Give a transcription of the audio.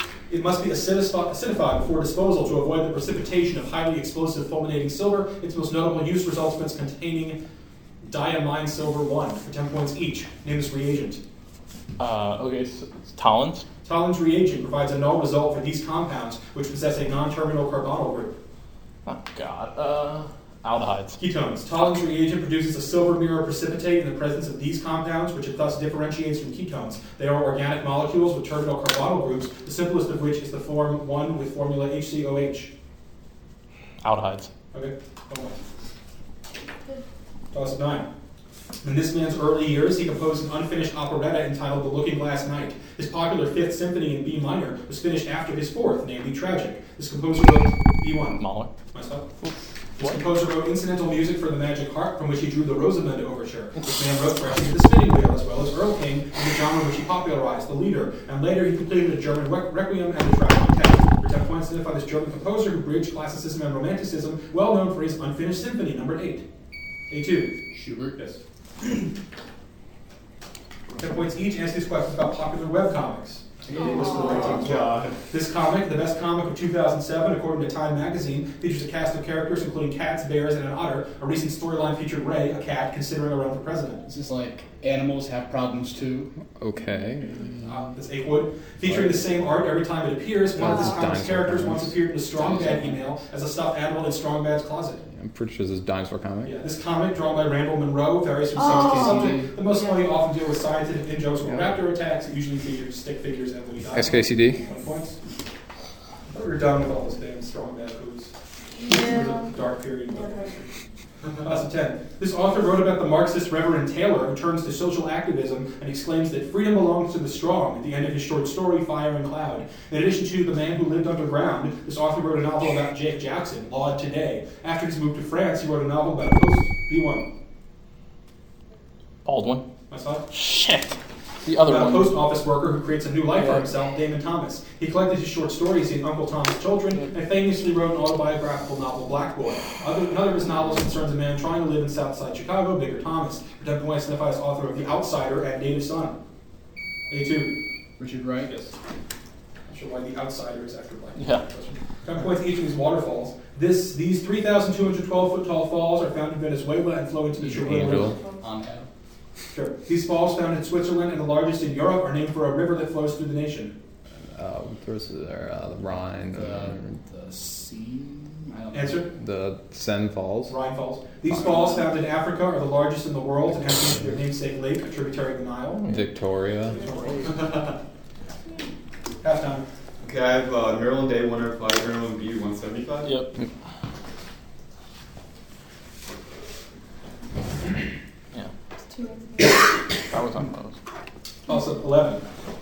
It must be acidifi- acidified before disposal to avoid the precipitation of highly explosive fulminating silver. Its most notable use results from its containing diamine silver 1 for 10 points each. Name this reagent. Uh, okay, so it's Tollens. Tollens reagent provides a null result for these compounds, which possess a non-terminal carbonyl group. Oh, God. Uh, aldehydes. Ketones. Tollens reagent produces a silver mirror precipitate in the presence of these compounds, which it thus differentiates from ketones. They are organic molecules with terminal carbonyl groups, the simplest of which is the form 1 with formula HCOH. Aldehydes. Okay. Toss nine. In this man's early years, he composed an unfinished operetta entitled The Looking Glass Knight. His popular Fifth Symphony in B minor was finished after his fourth, namely Tragic. This composer wrote B1. Mahler. Myself. This composer wrote incidental music for the Magic Harp, from which he drew the Rosamund Overture. This man wrote Fresh into the Spinning Wheel, as well as Earl King, in the genre which he popularized, The Leader, and later he completed a German re- Requiem and a Traveling Test, which I points identify this German composer who bridged classicism and romanticism, well known for his unfinished symphony, number 8. A2. Schubert. Yes. Ten points each. Answer these questions about popular web comics. This comic, the best comic of 2007, according to Time magazine, features a cast of characters including cats, bears, and an otter. A recent storyline featured Ray, a cat, considering a run for president. Is this like animals have problems too? Okay. Uh, that's Akewood. Featuring the same art every time it appears, one of this Wow. comic's characters once appeared in a Strong Dinosaur Bad email as a stuffed animal in Strong Bad's closet. I'm pretty sure this is a dinosaur comic. Yeah, this comic, drawn by Randall Monroe, varies from subject to Oh. subject. The most Yeah. funny often deal with scientific in jokes or Yeah. raptor attacks. It usually features stick figures and Louis Vuitton. SKCD. One point. I thought we were done with all those damn strong bad foods. It Yeah. was a dark period. in our history. Class of 10. This author wrote about the Marxist Reverend Taylor, who turns to social activism and exclaims that freedom belongs to the strong at the end of his short story, Fire and Cloud. In addition to The Man Who Lived Underground, this author wrote a novel about Jake Jackson, Laud Today. After his move to France, he wrote a novel about Post B1. Baldwin. Myself? Shit. The other about a one. post office worker who creates a new life for Yeah. himself, Damon Thomas. He collected his short stories in Uncle Tom's Children and famously wrote an autobiographical novel, Black Boy. Other, another of his novels concerns a man trying to live in Southside Chicago, Bigger Thomas, Redemption White identifies author of The Outsider and Native Son. A2. Richard Wright. Yes. Not sure why The Outsider is after Black Boy. Yeah. Ten points each of these waterfalls. This, these 3,212 foot tall falls are found in Venezuela and flow into the Angel. Chilean River. Angel. Sure. These falls found in Switzerland and the largest in Europe are named for a river that flows through the nation. Uh, uh, what rivers are there? Uh, the Rhine, The, um, the sea. I don't Answer. the Seine Falls. Rhine Falls. These falls, found in Africa, are the largest in the world and have named their namesake lake, a tributary of the Nile. Victoria. Halftime. Okay, I have uh, Maryland A 105, Maryland B 175. Yep. yeah, It's two minutes. I was on those. Also, 11.